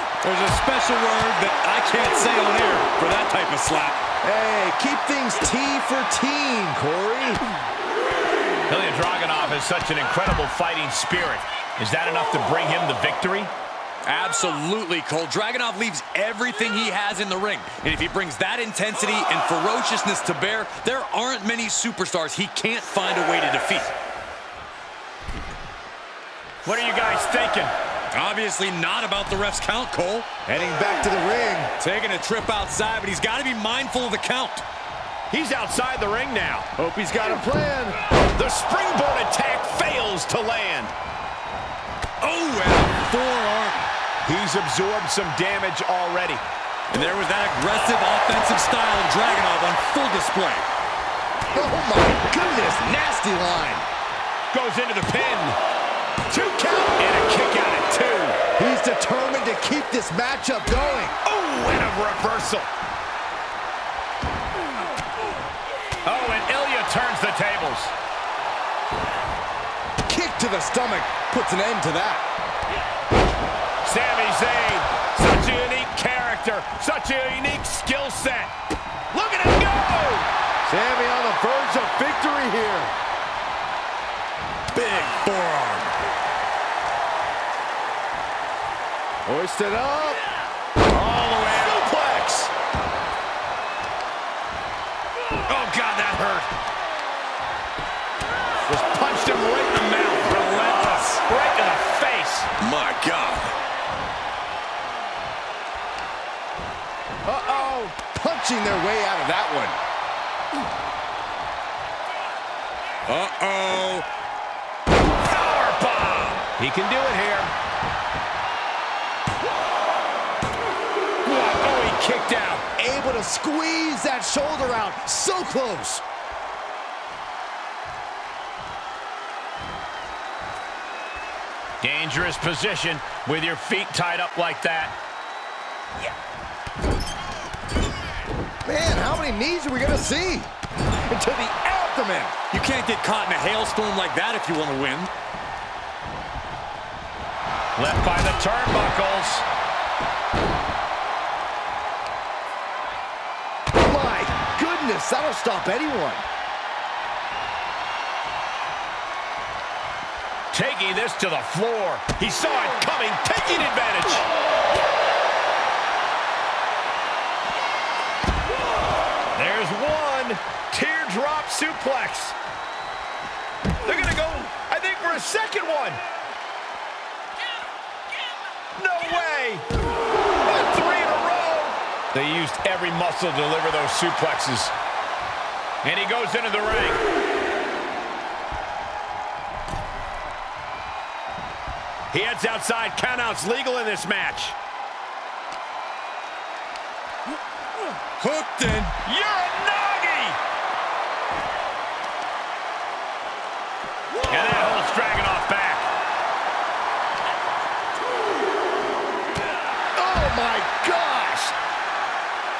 There's a special word that I can't say on air for that type of slap. Hey, keep things T for team, Corey. Ilja Dragunov has such an incredible fighting spirit. Is that enough to bring him the victory? Absolutely, Cole. Dragunov leaves everything he has in the ring. And if he brings that intensity and ferociousness to bear, there aren't many superstars he can't find a way to defeat. What are you guys thinking? Obviously not about the ref's count, Cole. Heading back to the ring. Taking a trip outside, but he's got to be mindful of the count. He's outside the ring now. Hope he's got a plan. The springboard attack fails to land. Oh, and a forearm. He's absorbed some damage already. And there was that aggressive offensive style of Dragunov on full display. Oh, my goodness. Nasty line. Goes into the pin. Two count. And a kick out at two. He's determined to keep this matchup going. Oh, and a reversal. Oh, and Ilja turns the tables. Kick to the stomach puts an end to that. Sami Zayn, such a unique character, such a unique skill set. Look at him go! Sami on the verge of victory here. Big forearm. Hoisted up. All the way out. Suplex! Oh, God, that hurt. Just punched him right in the mouth. Relentless. Right in the face. My God. Punching their way out of that one. Uh-oh. Power bomb. He can do it here. Oh, he kicked out. Able to squeeze that shoulder out. So close. Dangerous position with your feet tied up like that. Man, how many knees are we going to see? Into the abdomen. You can't get caught in a hailstorm like that if you want to win. Left by the turnbuckles. My goodness, that'll stop anyone. Taking this to the floor. He saw it coming, taking advantage. Oh! There's one. Teardrop suplex. They're going to go, I think, for a second one. No way. Three in a row. They used every muscle to deliver those suplexes. And he goes into the ring. He heads outside. Countouts legal in this match. Hooked in. Uranage! And that holds Dragunov back. Oh, my gosh.